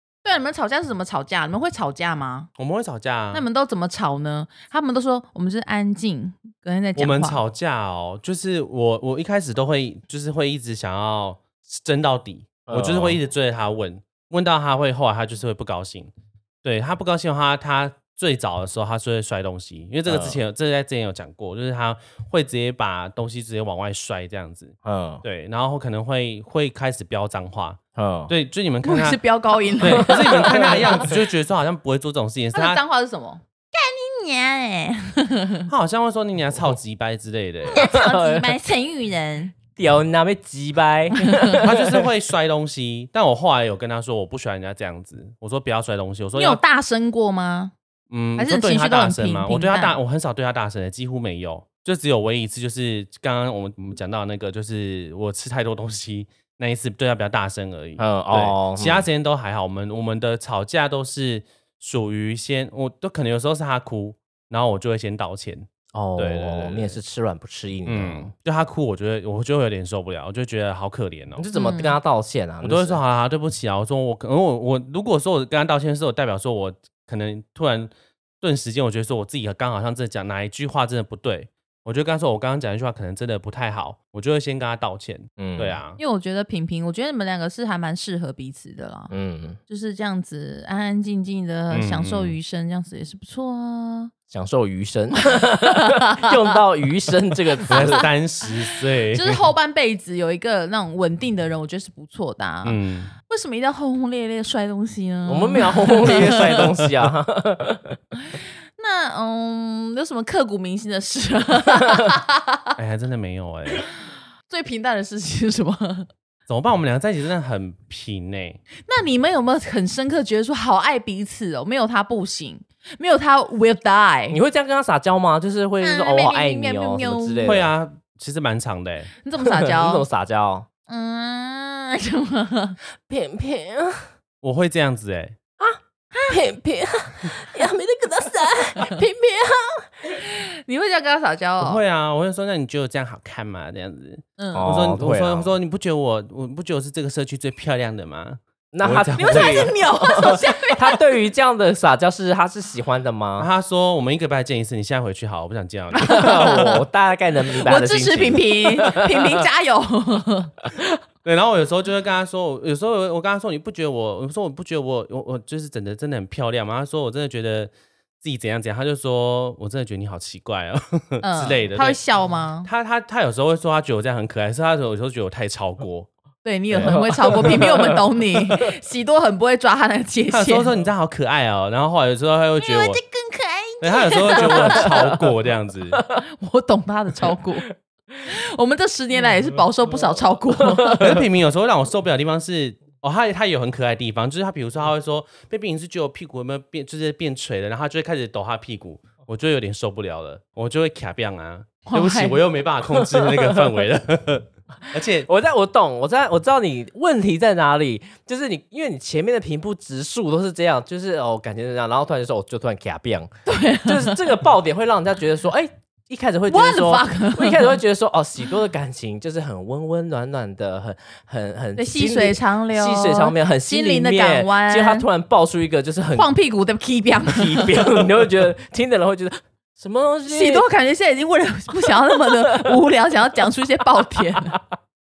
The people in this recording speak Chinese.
对啊，你们吵架是怎么吵架？你们会吵架吗？我们会吵架啊那你。们都怎么吵呢？他们都说我们是安静，跟人在我讲话。们吵架哦，就是我我一开始都会就是会一直想要争到底，嗯我就是会一直追着他问，问到他会后来他就是会不高兴，对他不高兴的话，他最早的时候他是会摔东西，因为嗯这个之前有、这个在之前有讲过，就是他会直接把东西直接往外摔这样子，嗯对，然后可能会会开始飙脏话，嗯，对，就你们看我他是。飙高音了。 对，可是你们看他的样子，就觉得说好像不会做这种事情，是他的他脏话是什么？干你娘哎！他好像会说你娘操鸡掰之类的， 欸超级白成语 人。屌你哪边鸡 掰？他就是会摔东西，但我后来有跟他说，我不喜欢人家这样子，我说不要摔东西，我说你有要大声过吗？嗯，还你是说情对绪他都大很声平吗？平我对他大，淡我很少对他大声的，几乎没有，就只有唯一一次，就是刚刚我们我们讲到那个，就是我吃太多东西那一次对他比较大声而已。嗯对哦，其他时间都还好，我们我们的吵架都是属于先，我都可能有时候是他哭，然后我就会先道歉。哦，对对对对你也是吃软不吃硬的，嗯，就他哭，我觉得我就会有点受不了，我就觉得好可怜哦你。就怎么跟他道歉啊？我都会你是说好啊，好对不起啊。我说我可能我我如果说我跟他道歉，是我代表说我可能突然顿时间，我觉得说我自己刚好像真的讲哪一句话真的不对，我就跟他说我刚刚讲一句话可能真的不太好，我就会先跟他道歉。嗯对，啊，因为我觉得平平，我觉得你们两个是还蛮适合彼此的啦，嗯，就是这样子安安静静的嗯享受嗯余生，这样子也是不错啊。享受 余生， 用到余生这个词我才 三十岁，就是后半辈子有一个那种稳定的人，我觉得是不错的、啊。嗯，为什么一定要轰轰烈烈摔东西呢？我们没有轰轰烈烈摔东 西啊，那嗯，有什么刻骨铭心的事？啊啊哎呀，真的没有哎、最平淡的事情是什么？ 怎么办？我们两个在一起真的很平哎、 那你们有没有很深刻觉得说好爱彼此哦？没有他不行，没有他 will die。你会这样跟他撒娇吗？就是会说嗯哦，我爱你喵喵哦，什喵么之类的。会，啊，其实蛮长的、欸。你怎么撒 你怎娇么？撒娇？嗯， 什么？偏偏我会这样子哎、偏偏，やめてください。偏偏 你会这样跟他撒娇、我哦？会啊，我会说，那你觉得我这样好看吗？这样子，嗯，哦我说，我会啊说，我说，你不觉得我，我不觉得我是这个社区最漂亮的吗？那我会这样他你为什么还对是于鸟啊？从下面他对于这样的撒娇是他是喜欢的然吗？ 后他说我们一个礼拜见一次，你现在回去好，我不想见到你。 我大概能明白他我的支心情。持平平，平平加 油！对，然后我有时候就会跟他说，我有时候我我跟他说，你不觉得我，我说我不觉得我，我我就是整的真的很漂亮吗？他说我真的觉得自己怎样怎样，他就说我真的觉得你好奇怪哦 之类的。嗯他会对笑吗？他他他有时候会说他觉得我这样很可爱，是他有时候觉得我太超过，对你有很 会超过平平，我们懂你。喜多很不会抓他那个界他有时限候，说你这样好可爱哦，然后后来有时候他又觉得我，哎更可爱对他有时候会觉得我很超过这样子。我懂他的超 过。我们这十年来也是饱受不少超嗯过，可是平平有时候让我受不了的地方是，哦，他他也有很可爱的地方，就是他比如说他会说，baby 你是觉得我屁股有没有变，就是变垂了，然后他就会开始抖他屁股，我就有点受不了了，我就会卡变啊，对不起，我又没办法控制那个范 围了，而且 我在我懂，我在我知道你问题在哪里，就是你因为你前面的平铺直述都是这样，就是哦感情是这样，然后突然就说哦我就突然卡变，对、啊就是这个爆点会让人家觉得说，哎、一开始会觉得 What the 说 fuck？， 我一开始会觉得说，哦，喜多的感情就是很温温暖暖的，很很很对细水长流，细水长流，很心灵灵的面港湾结果他突然爆出一个就是很 晃屁股的 key 表。皮变，你就会觉得听的人会觉得什么东西，喜多感觉现在已经为了不想要那么 的无聊，想要讲出一些爆点了。